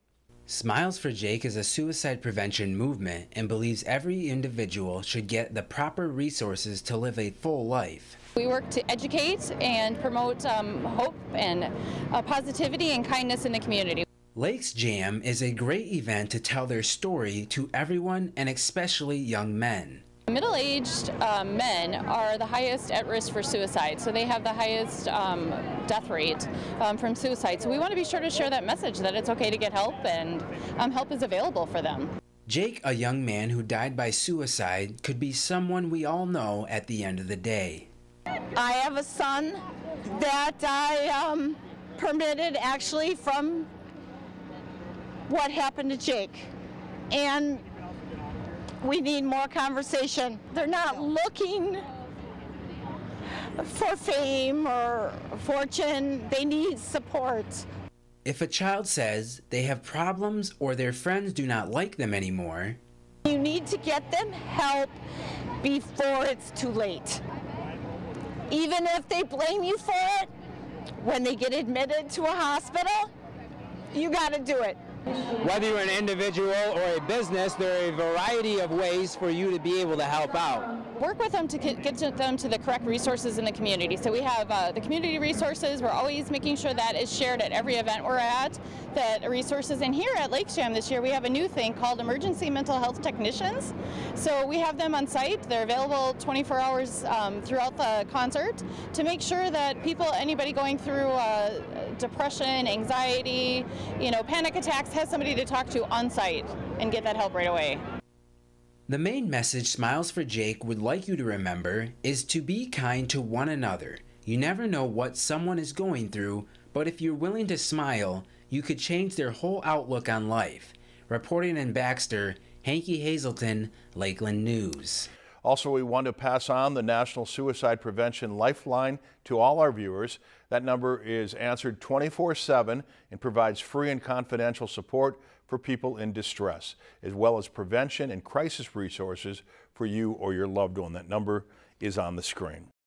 Smiles for Jake is a suicide prevention movement and believes every individual should get the proper resources to live a full life. We work to educate and promote um, hope and uh, positivity and kindness in the community. Lakes Jam is a great event to tell their story to everyone and especially young men. Middle-aged uh, men are the highest at risk for suicide, so they have the highest um, death rate um, from suicide. So we want to be sure to share that message that it's okay to get help and um, help is available for them. Jake, a young man who died by suicide, could be someone we all know at the end of the day. I have a son that I um, permitted actually from what happened to Jake. And we need more conversation. They're not looking for fame or fortune, they need support. If a child says they have problems or their friends do not like them anymore, you need to get them help before it's too late. Even if they blame you for it, when they get admitted to a hospital, you got to do it. Whether you're an individual or a business, there are a variety of ways for you to be able to help out. Work with them to get them to the correct resources in the community. So we have uh, the community resources. We're always making sure that is shared at every event we're at. That resources, and here at Lakes Jam this year, we have a new thing called Emergency Mental Health Technicians. So we have them on site. They're available 24 hours um, throughout the concert to make sure that people, anybody going through uh, depression, anxiety, you know, panic attacks has somebody to talk to on site and get that help right away. The main message Smiles for Jake would like you to remember is to be kind to one another. You never know what someone is going through, but if you're willing to smile, you could change their whole outlook on life. Reporting in Baxter, Hanky Hazelton, Lakeland News. Also, we want to pass on the National Suicide Prevention Lifeline to all our viewers. That number is answered 24 7 and provides free and confidential support for people in distress, as well as prevention and crisis resources for you or your loved one. That number is on the screen.